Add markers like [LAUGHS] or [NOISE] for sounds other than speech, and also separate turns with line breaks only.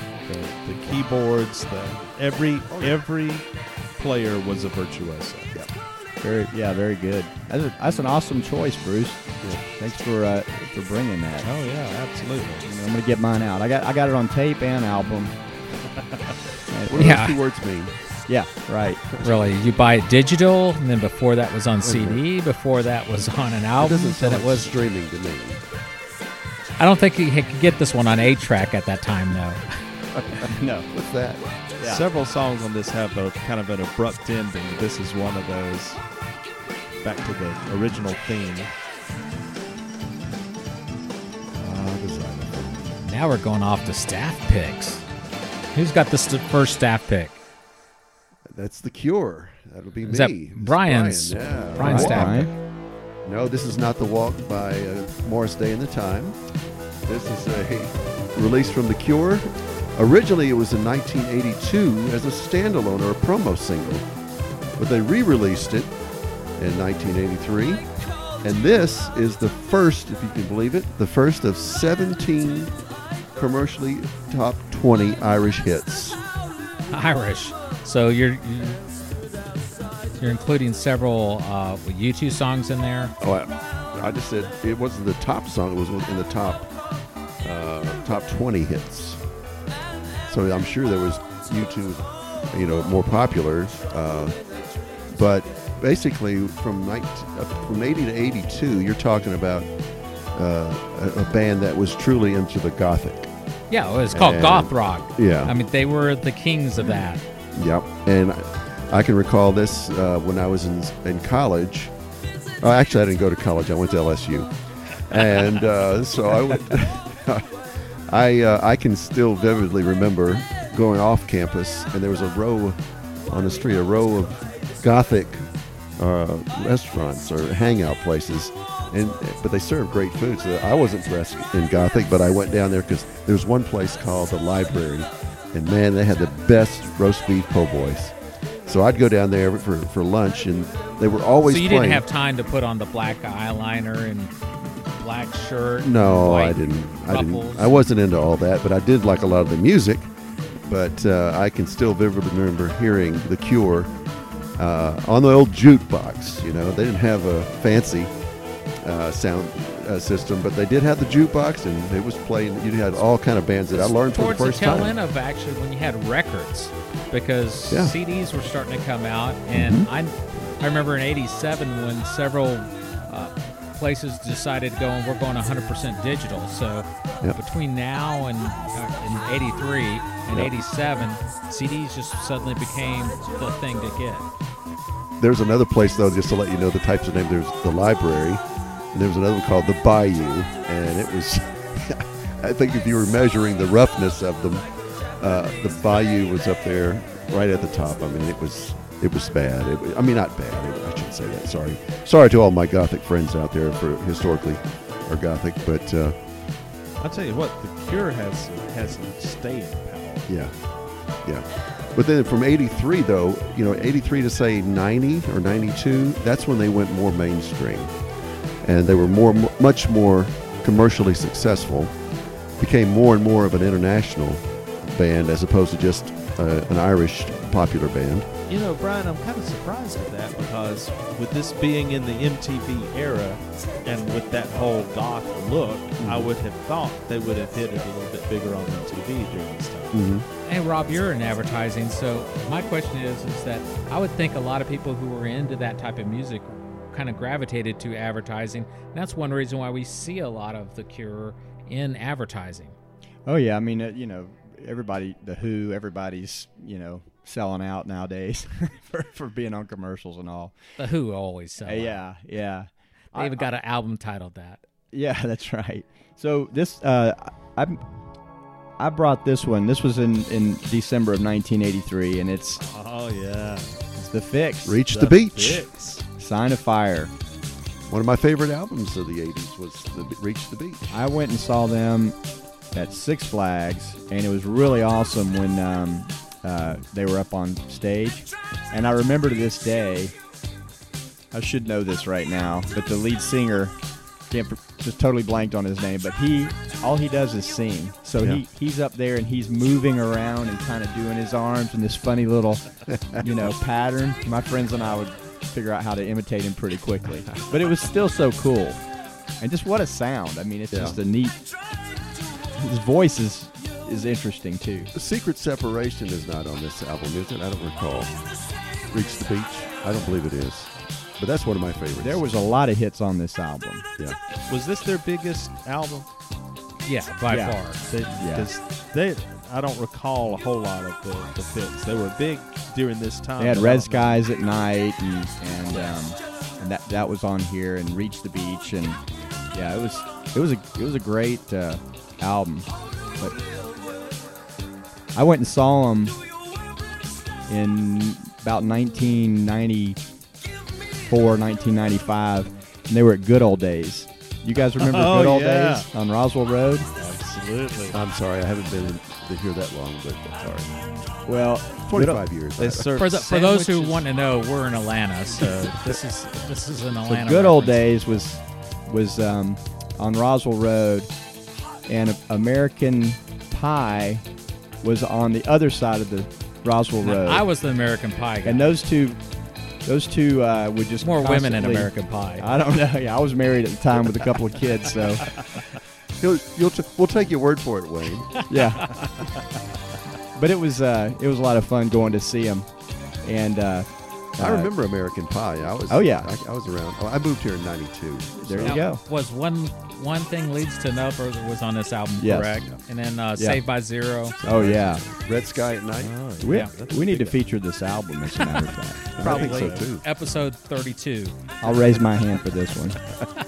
The, the keyboards, the every
Oh, yeah.
every player was a virtuoso.
Very, yeah, very good. That's, a, that's an awesome choice, Bruce.
Yeah.
Thanks for uh, for bringing that.
Oh yeah, absolutely.
I'm gonna get mine out. I got I got it on tape and album. [LAUGHS]
What do
Yeah.
those two words mean?
yeah, right. [LAUGHS]
really you buy it digital and then before that was on cd before that was on an album
doesn't
then it was
streaming to me.
i don't think you could get this one on a track at that time though [LAUGHS]
no.
What's that?
Yeah.
Several songs on this have a kind of an abrupt ending. This is one of those. Back to the original theme.
The
now we're going off to staff picks who's got the st- first staff pick
That's the Cure. That'll be
Is
me.
that Brian's-
Brian, yeah.
Brian's
Walk.
staff
pick.
No, this is not the Walk by uh, Morris Day and the Time. This is a [LAUGHS] release from the Cure. Originally, it was in 1982 as a standalone or a promo single, but they re-released it in 1983. And this is the first, if you can believe it, the first of 17 commercially top 20 Irish hits. [LAUGHS]
Irish. So you're you're, you're including several uh, U2 songs in there.
Oh, I, I just said it wasn't the top song; it was in the top uh, top 20 hits. So I'm sure there was U2, you know, more popular. Uh, but basically, from 19, uh, from 80 to 82, you're talking about uh, a, a band that was truly into the gothic.
Yeah, it was called
And-
goth rock.
Yeah.
I mean they were the kings of that.
Yep. And I- I can recall this uh, when I was in, in college. Oh, actually, I didn't go to college. I went to LSU. And uh, so I went. [LAUGHS] I, uh, I can still vividly remember going off campus, and there was a row on the street, a row of Gothic uh, restaurants or hangout places. And, but they served great food, so I wasn't dressed in Gothic, but I went down there because there was one place called the Library, and man, they had the best roast beef po' boys. So I'd go down there for, for lunch, and they were always
so you
playing.
didn't have time to put on the black eyeliner and black shirt.
No, I didn't. I didn't. I wasn't into all that, but I did like a lot of the music. But uh, I can still vividly remember hearing The Cure uh, on the old jukebox. You know, they didn't have a fancy uh, sound uh, system, but they did have the jukebox, and it was playing. You had all kind of bands that I learned for the
towards the
first
tail
time.
end of actually when you had records because
Yeah.
CDs were starting to come out and
Mm-hmm.
I I remember in 87 when several uh, places decided to go and we're going 100% digital. So
Yep.
between now and uh, in 83 and
Yep.
87, CDs just suddenly became the thing to get.
There's another place though, just to let you know the types of names. There's the library, and there was another one called the Bayou, and it was. [LAUGHS] I think if you were measuring the roughness of them, uh, the Bayou was up there, right at the top. I mean, it was it was bad. It was, I mean, not bad. It, shouldn't say that. Sorry, sorry to all my Gothic friends out there for historically or Gothic, but uh,
I'll tell you what, the Cure has has some staying power.
yeah, yeah. But then from '83 though, you know, '83 to say '90 or '92, that's when they went more mainstream, and they were more, much more commercially successful. Became more and more of an international band as opposed to just uh, an Irish popular band.
You know, Brian, I'm kind of surprised at that because with this being in the MTV era and with that whole goth look, I would have thought they would have hit it a little bit bigger on MTV during this time.
Mm-hmm.
Hey Rob, you're in advertising, so my question is is that I would think a lot of people who were into that type of music kind of gravitated to advertising. And that's one reason why we see a lot of the Cure in advertising.
Oh yeah, I mean, uh, you know, everybody, the Who, everybody's, you know, selling out nowadays [LAUGHS] for, for being on commercials and all.
The Who always sell.
Uh,
out.
yeah, yeah.
They even got an album titled that.
Yeah, [LAUGHS] that's right. So this, uh, I, I brought this one. This was in in December of 1983, and it's
Oh yeah,
it's the Fixx,
Reach the, beach.
Fixx.
Sign of Fire.
One of my favorite albums of the '80s was the, "Reach the Beach."
I went and saw them at Six Flags, and it was really awesome when um, uh, they were up on stage. And I remember to this day, I should know this right now, but the lead singer can't just totally blanked on his name, but he all he does is sing. So
Yeah.
he he's up there and he's moving around and kind of doing his arms in this funny little, [LAUGHS] you know, pattern. My friends and I would figure out how to imitate him pretty quickly, but it was still so cool. And just what a sound! I mean, it's
Yeah.
just a neat. His voice is is interesting too.
The Secret Separation is not on this album, is it? I don't recall. Reach the Beach? I don't believe it is. But that's one of my favorites.
There was a lot of hits on this album.
yeah.
Was this their biggest album?
Yeah, by
Yeah.
far.
Because they, I don't recall a whole lot of the, the Fixx. They were big during this time.
They had
but I
Red
don't know.
Skies at Night, and and, um, and that that was on here, and Reach the Beach, and yeah, it was it was a it was a great uh, album. But I went and saw them in about 1994, 1995, and they were at Good Old Days. You guys remember
Oh,
Good Old
yeah.
Days on Roswell Road?
Absolutely.
I'm sorry, I haven't been in, to hear that long, but sorry.
Well,
25 years.
They
I-
For, the, for those who want to know, we're in Atlanta, so this is this is an
So
Atlanta.
good old days was was um, on Roswell Road, and American Pie was on the other side of the Roswell
Now,
Road.
I was the American Pie guy.
and those two, those two uh, would just
More women in American Pie.
I don't know. [LAUGHS] Yeah, I was married at the time with a couple of kids, so [LAUGHS]
You'll, you'll t- we'll take your word for it, Wayne. [LAUGHS]
yeah. but it was uh, it was a lot of fun going to see them, and uh,
I
uh,
remember American Pie. I was.
Oh, yeah.
I, I was around. Oh, I moved here in '92.
There you go.
Was one one thing leads to another was on this album,
Yes.
correct? And then uh,
Yeah.
Saved by Zero.
Oh yeah,
Red Sky at Night.
Oh,
we,
Yeah,
we need to feature this album as a matter of fact. [LAUGHS]
I
Probably
think so too.
episode 32.
I'll raise my hand for this one.